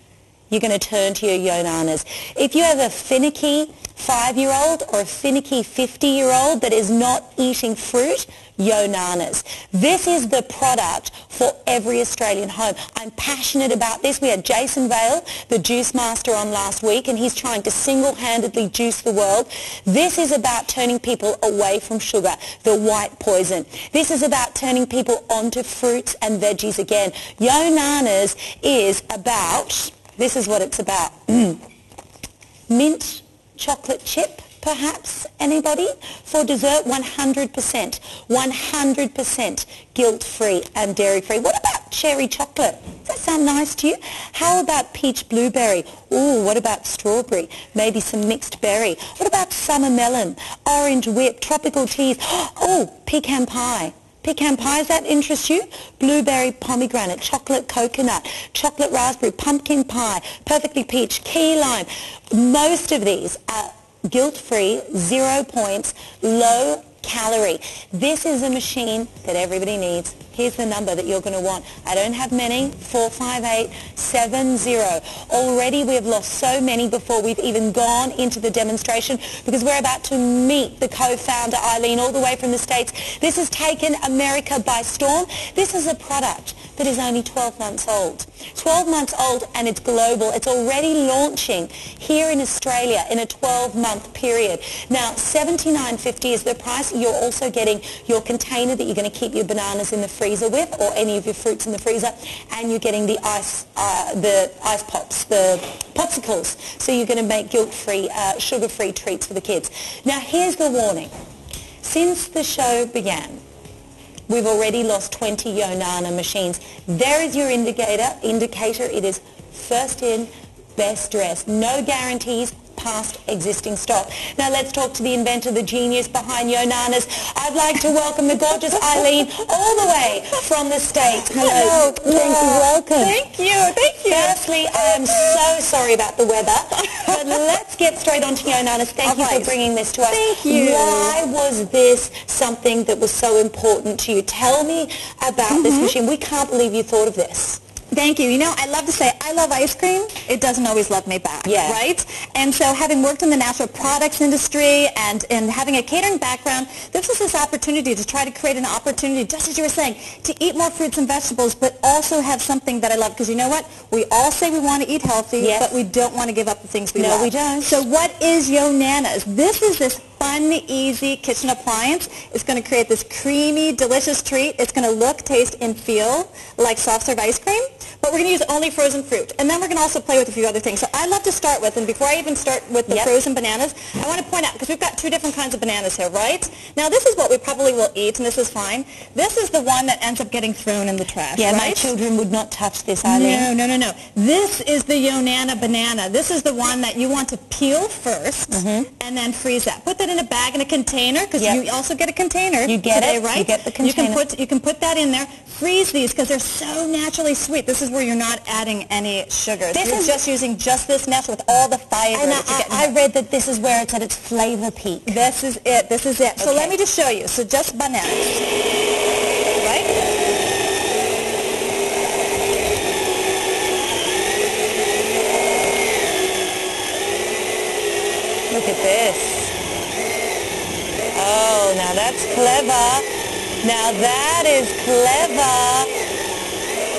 you're going to turn to your Yonanas. If you have a finicky five-year-old or a finicky 50-year-old that is not eating fruit, Yonanas. This is the product for every Australian home. I'm passionate about this. We had Jason Vale, the juice master, on last week, and he's trying to single-handedly juice the world. This is about turning people away from sugar, the white poison. This is about turning people onto fruits and veggies again. Yonanas is about, this is what it's about, mint chocolate chip perhaps anybody? For dessert 100% 100% guilt-free and dairy-free. What about cherry chocolate? Does that sound nice to you? How about peach blueberry? Ooh, what about strawberry? Maybe some mixed berry. What about summer melon? Orange whip tropical teas? Oh pecan pie Pecan pie, does that interest you? Blueberry pomegranate, chocolate coconut, chocolate raspberry, pumpkin pie, perfectly peach, key lime. Most of these are guilt-free, zero points, low calorie. This is a machine that everybody needs. Here's the number that you're going to want. I don't have many, 45870. Already we have lost so many before we've even gone into the demonstration because we're about to meet the co-founder Eileen all the way from the States. This has taken America by storm. This is a product that is only 12 months old. 12 months old and it's global. It's already launching here in Australia in a 12-month period. Now, $79.50 is the price. You're also getting your container that you're going to keep your bananas in the freezer with or any of your fruits in the freezer and you're getting the ice, uh, the ice pops, the popsicles. So you're going to make guilt-free, uh, sugar-free treats for the kids. Now, here's the warning. Since the show began, We've already lost 20 Yonana machines. There is your indicator. Indicator. It is first in, best dressed. No guarantees past existing stock. Now let's talk to the inventor, the genius behind Yonanas. I'd like to welcome the gorgeous Eileen all the way from the States. Hello. Thank you. Welcome. Thank you. Thank you. Firstly, I am so sorry about the weather, but let's get straight on to Yonanas. Thank All you right. for bringing this to us. Thank you. Why was this something that was so important to you? Tell me about this Mm-hmm. machine. We can't believe you thought of this. Thank you. You know, I love to say I love ice cream. It doesn't always love me back, Yeah. right? And so having worked in the natural products industry and, and having a catering background, this was this opportunity to try to create an opportunity, just as you were saying, to eat more fruits and vegetables, but also have something that I love. Because you know what? We all say we want to eat healthy, Yes. but we don't want to give up the things we No, love. we don't. So what is Yonanas? This is this fun, easy kitchen appliance. It's going to create this creamy, delicious treat. It's going to look, taste, and feel like soft serve ice cream, but we're going to use only frozen fruit. And then we're going to also play with a few other things. So I love to start with, and before I even start with the Yep. frozen bananas, I want to point out, because we've got two different kinds of bananas here, right? Now this is what we probably will eat, and this is fine. This is the one that ends up getting thrown in the trash, Yeah, my children would not touch this, Eileen. No, no, no, no. This is the Yonana banana. This is the one that you want to peel 1st mm-hmm. and then freeze that. Put that in a bag in a container because. Yep. you also get a container. You get today, it. right? You get the container. You can put you can put that in there. Freeze these because they're so naturally sweet. This is where you're not adding any sugars. This you're is- just using just this natural with all the fiber And that you get. in I, I read that this is where it's at its flavor peak. This is it. This is it. So let me just show you. So just bananas, right? Look at this. Now that's clever. Now that is clever.